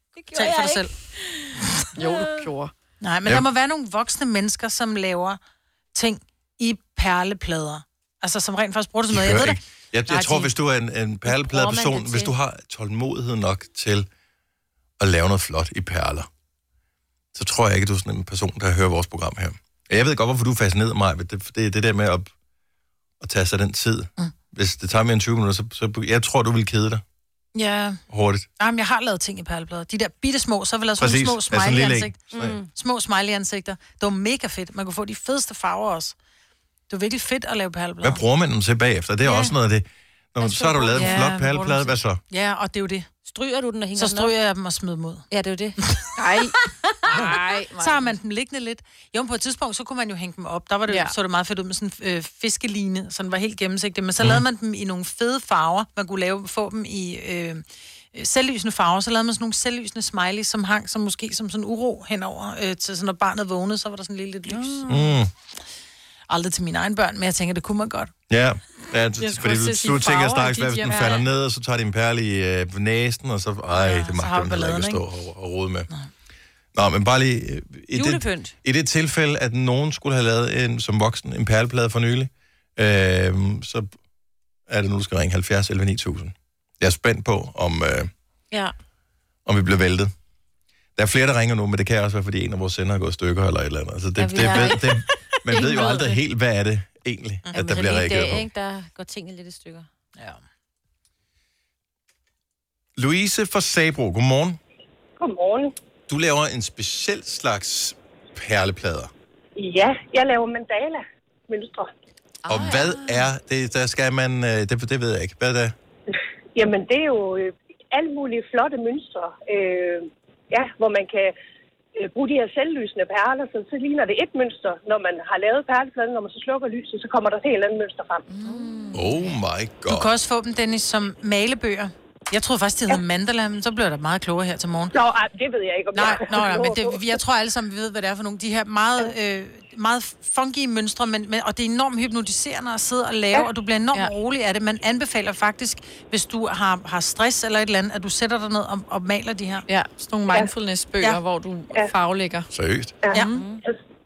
gjorde for jeg dig selv. Jo, du gjorde. Nej, men Ja. der må være nogle voksne mennesker, som laver ting i perleplader. Altså, som rent faktisk bruger det som noget. Jeg ved Gør det. ikke. Jeg, Nej, jeg tror, de- hvis du er en, en perleplade bruger man det person, hvis til. du har tålmodighed nok til at lave noget flot i perler, så tror jeg ikke, at du er sådan en person, der hører vores program her. Og Jeg ved godt, hvorfor du fascinerer mig, men det, det er det der med at, at tage sig den tid. Mm. Hvis det tager mere end 20 minutter, så, så jeg tror, du vil kede dig Ja. hurtigt. Nej, men jeg har lavet ting i perleplader. De der bitte små, så vil jeg sådan Præcis. nogle Ja, små sådan en lille en. smiley-ansigter. Mm. Små smiley-ansigter. Det var mega fedt. Man kunne få de fedeste farver også. Det var virkelig fedt at lave perleplader. Hvad bruger man dem til bagefter? Det er ja. også noget af det. Når, man- så har du lavet en Ja, flot hvad bruger du perleplade, dem hvad så? Ja, og det er jo det. Stryger du den og hænger Så stryger jeg dem og smider dem ud. Ja, det er jo det. Nej. Nej. Så har man dem liggende lidt. Jo, men på et tidspunkt, så kunne man jo hænge dem op. Der var det, ja. Ja. så det meget fedt ud med sådan en øh, fiskeline, så den var helt gennemsigtig. Men så Mhm. Mm. lavede man dem i nogle fede farver. Man kunne lave, få dem i øh, øh, selvlysende farver. Så lavede man sådan nogle selvlysende smileys, som hang som måske som sådan uro henover. Øh, til sådan, når barnet vågnede, så var der sådan lidt, lidt lys. Mm. Aldrig til mine egne børn, men jeg tænker, det kunne man godt. Ja, ja skulle også fordi til du, at sige du tænker farver straks, i hvad dit hvis den hjem. falder Ja. ned, og så tager de en perle i øh, næsen, og så, ej, ja, det har magter du man heller ikke at balladen, stå og, og rode med. Nå, men bare lige... øh, I det, Julepynt. I det tilfælde, at nogen skulle have lavet en, som voksen en perleplade for nylig, øh, så er det nu, du skal ringe 70 11 9000. Jeg er spændt på, om, øh, Ja. om vi bliver væltet. Der er flere, der ringer nu, men det kan også være, fordi en af vores sender er gået i stykker eller et eller andet. Altså, det, Ja, ja, vi det, har ved, ikke- det, man Ingen ved jo ved aldrig det. helt, hvad er det egentlig, at der bliver reageret på. Ikke? Der går tingene lidt i stykker. Ja. Louise fra Sabro, godmorgen. Godmorgen. Du laver en speciel slags perleplader. Ja, jeg laver mandala mønstre. Og hvad er det, der skal man... øh, Det, det ved jeg ikke. Hvad er det? Jamen, det er jo øh, alle mulige flotte mønstre, øh, ja, hvor man kan øh, bruge de her selvlysende perler, så, så ligner det et mønster, når man har lavet perlepladen, når man så slukker lyset, så kommer der et helt andet mønster frem. Oh my Du kan god. også få dem, Dennis, som malebøger. Jeg troede faktisk, det hed ja. mandala, men så blev der meget klogere her til morgen. Nå, ej, det ved jeg ikke, om Nej, jeg... nå, nej, men det, jeg tror alle sammen, vi ved, hvad det er for nogle. De her meget øh, meget funky mønstre, men, men, og det er enormt hypnotiserende at sidde og lave, ja. og du bliver enormt ja. rolig af det. Man anbefaler faktisk, hvis du har, har stress eller et eller andet, at du sætter dig ned og, og maler de her. Ja, sådan nogle mindfulness-bøger, ja. hvor du ja. faglægger. Seriøst? Ja. ja. Så,